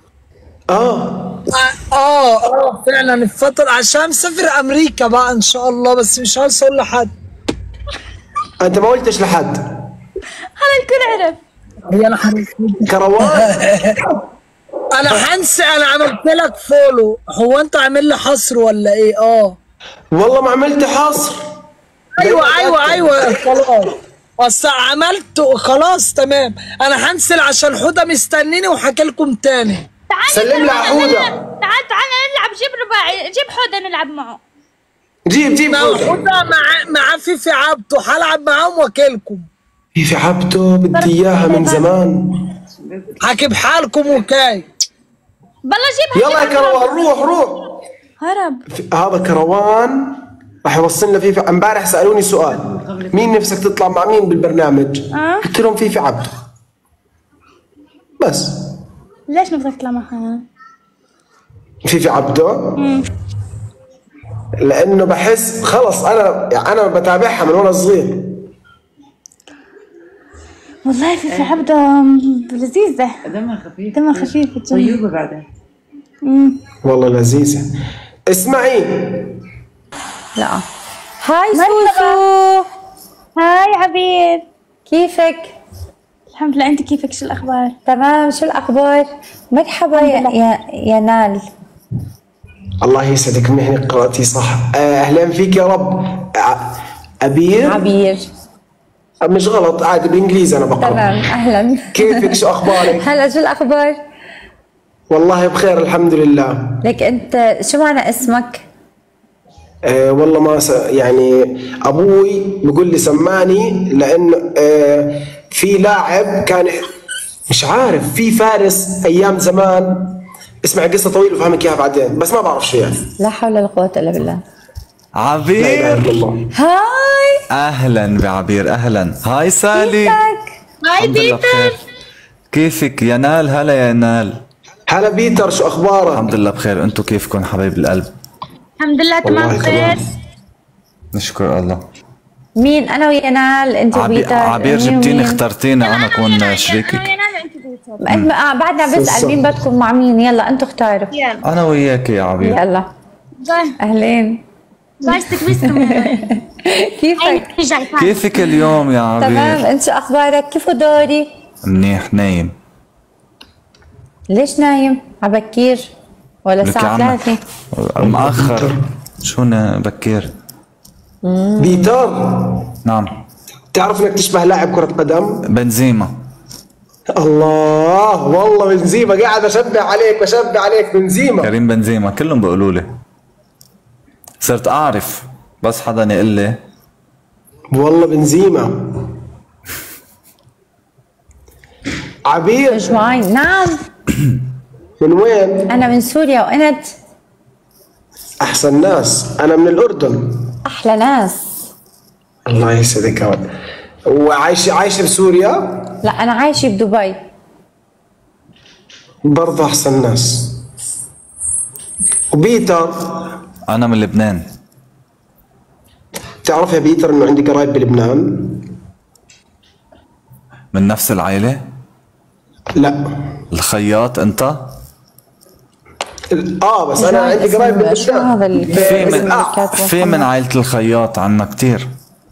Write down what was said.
آه. آه آه فعلا الفترة عشان مسافر أمريكا بقى إن شاء الله بس مش عايز أقول لحد. أنت ما قلتش لحد. هلا الكل عرف. هي أنا كروان. أنا حنسى أنا عملت لك فولو هو أنت عامل لي حصر ولا إيه؟ آه. والله ما عملت حصر. أيوه أيوه أيوه. خلاص. بس عملت خلاص تمام. أنا هنزل عشان حوده مستنيني وحكي لكم تاني. تعال سلم لها حودة. تعال تعال نلعب. جيب رباعي جيب حوده نلعب معه. جيب جيب. حوده. مع مع في في عبده. هلعب معاهم واكلكم في في عبده بدي إياها من زمان. حكي بحالكم وكاي. بالله جيبها يلا يا. كروان روح روح. هرب. هذا كروان. راح يوصلنا فيه في امبارح سألوني سؤال. مين نفسك تطلع مع مين بالبرنامج؟ آه قلت لهم في في عبده. بس. ليش نفسك تطلع معها؟ في في عبده؟ لأنه بحس خلص أنا يعني أنا بتابعها من وأنا صغير. والله في في عبده لذيذة. دمها خفيف. دمها خفيف. طيوبه بعدين. مم. والله لذيذة. اسمعي. لا. هاي سوسو. هاي عبير كيفك؟ الحمد لله. أنت كيفك؟ شو الأخبار؟ تمام شو الأخبار؟ مرحبا يا, يا, يا نال. الله يسعدك منيح قرأتي صح. آه، أهلا فيك يا رب. ع- أبير؟ عبير مش غلط عادي بالانجليزي أنا بقرأ. تمام أهلا. كيفك؟ شو أخبارك؟ هلا شو الأخبار؟ والله بخير الحمد لله. لك أنت شو معنى اسمك؟ آه والله ما س... يعني أبوي بيقول لي سماني لأنه آه في لاعب كان مش عارف في فارس أيام زمان. اسمع قصة طويلة وفهمك إياها بعدين بس ما بعرف شو يعني لا حول ولا قوة إلا بالله. عبير! إلا الله. هاي! أهلا بعبير أهلا. هاي سالي. كيفك؟ هاي بخير. كيفك؟ يا نال هلا يا نال. هلا بيتر شو أخبارك؟ الحمد لله بخير. أنتو كيفكم حبايب القلب؟ الحمد لله تمام بخير. نشكر الله. مين أنا ويا نال. وبيتر عبير جبتيني ومين؟ اخترتيني أنا أكون شريكك أنت آه بعدنا بالصبر. مين بدكم مع مين يلا أنتوا اختاروا يلا أنا وياك يا عبير يلا باي أهلين باي استكبستم كيفك؟ كيفك اليوم يا تمام عبير أنت شو أخبارك؟ كيف دوري؟ منيح نايم ليش نايم؟ عبكير ولا الساعة عمك. ثلاثة؟ مأخر شو بكير بيتر نعم. تعرف إنك تشبه لاعب كرة قدم؟ بنزيما. الله والله بنزيما. قاعد أشبه عليك وأشبه عليك بنزيما. كريم بنزيما كلهم بيقولوا لي. صرت أعرف بس حدا يقول لي. والله بنزيما. عبير. مجموعين نعم. من وين؟ أنا من سوريا وأنت؟ أحسن ناس. أنا من الأردن. أحلى ناس. الله يسعدك يا ولد وعايشه عايشة بسوريا؟ لا أنا عايشة بدبي. برضه أحسن ناس. وبيتر؟ أنا من لبنان. تعرف يا بيتر إنه عندي قرايب بلبنان؟ من نفس العائلة؟ لا. الخياط أنت؟ آه بس أنا عندي قرايب شو هذا بلبنان اللي في من آه. في من عائلة الخياط عنا كتير.